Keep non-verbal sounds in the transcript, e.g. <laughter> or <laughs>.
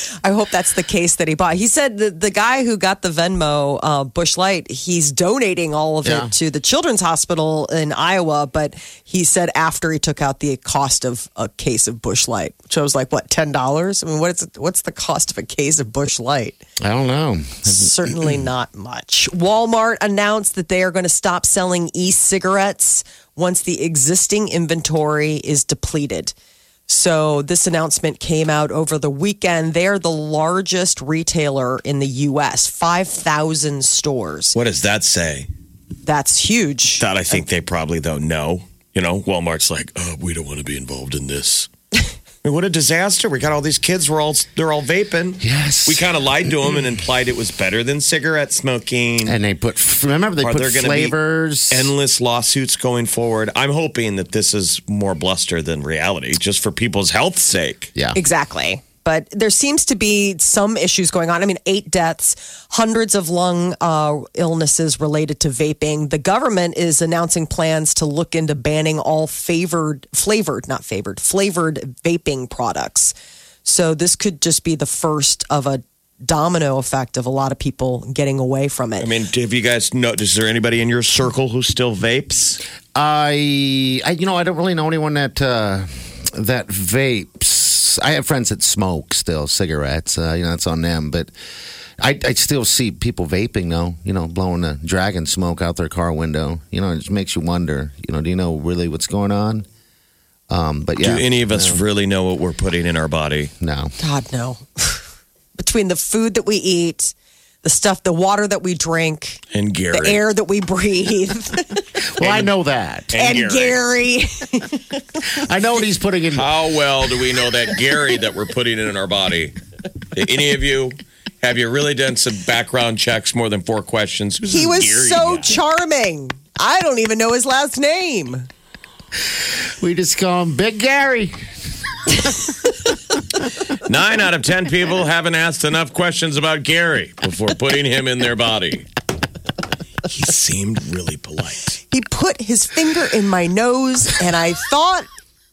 I hope that's the case that he bought. He said the, the guy who got the Venmo uh, Bush Light, he's donating all of Yeah. it to the Children's Hospital in Iowa, but he said after he took out the cost of a case of Bush Light, which I was like, what, $10? I mean, what is, what's the cost of a case of Bush Light? I don't know. Certainly not much. Walmart announced that they are going to stop selling e cigarettes once the existing inventory is depleted. So, this announcement came out over the weekend. They are the largest retailer in the U.S., 5,000 stores. What does that say? That's huge. That I think they probably, though, know. You know, Walmart's like, oh, we don't want to be involved in this. I mean, what a disaster. We got all these kids, we're all, they're all vaping. Yes. We kind of lied to them and implied it was better than cigarette smoking. And they put. Remember, they Are put there gonna be flavors. endless lawsuits going forward. I'm hoping that this is more bluster than reality, just for people's health's sake. yeah. Exactly. But there seems to be some issues going on. I mean, eight deaths, hundreds of lung uh, illnesses related to vaping. The government is announcing plans to look into banning all favored, flavored, not favored, flavored vaping products. So this could just be the first of a domino effect of a lot of people getting away from it. I mean, have you guys noticed? Is there anybody in your circle who still vapes? I, I, you know, I don't really know anyone that uh, that vapes. I have friends that smoke still cigarettes. Uh, you know, that's on them. But I, I still see people vaping though. You know, blowing the dragon smoke out their car window. You know, it just makes you wonder. You know, do you know really what's going on? Um, but yeah, Do any of us really know what we're putting in our body? <laughs> no. God, no. <laughs> Between the food that we eat, the stuff, the water that we drink, And Gary, the air that we breathe, Well, I know that. and, Gary. I know what he's putting in. How well do we know that Gary that we're putting in our body? Do any of you have you really done some background checks? More than four questions. Who's He this was Gary so guy? <laughs> charming. I don't even know his last name. We just call him Big Gary. Nine out of ten people haven't asked enough questions about Gary before putting him in their body. He seemed really polite. He put his finger in my nose, and I thought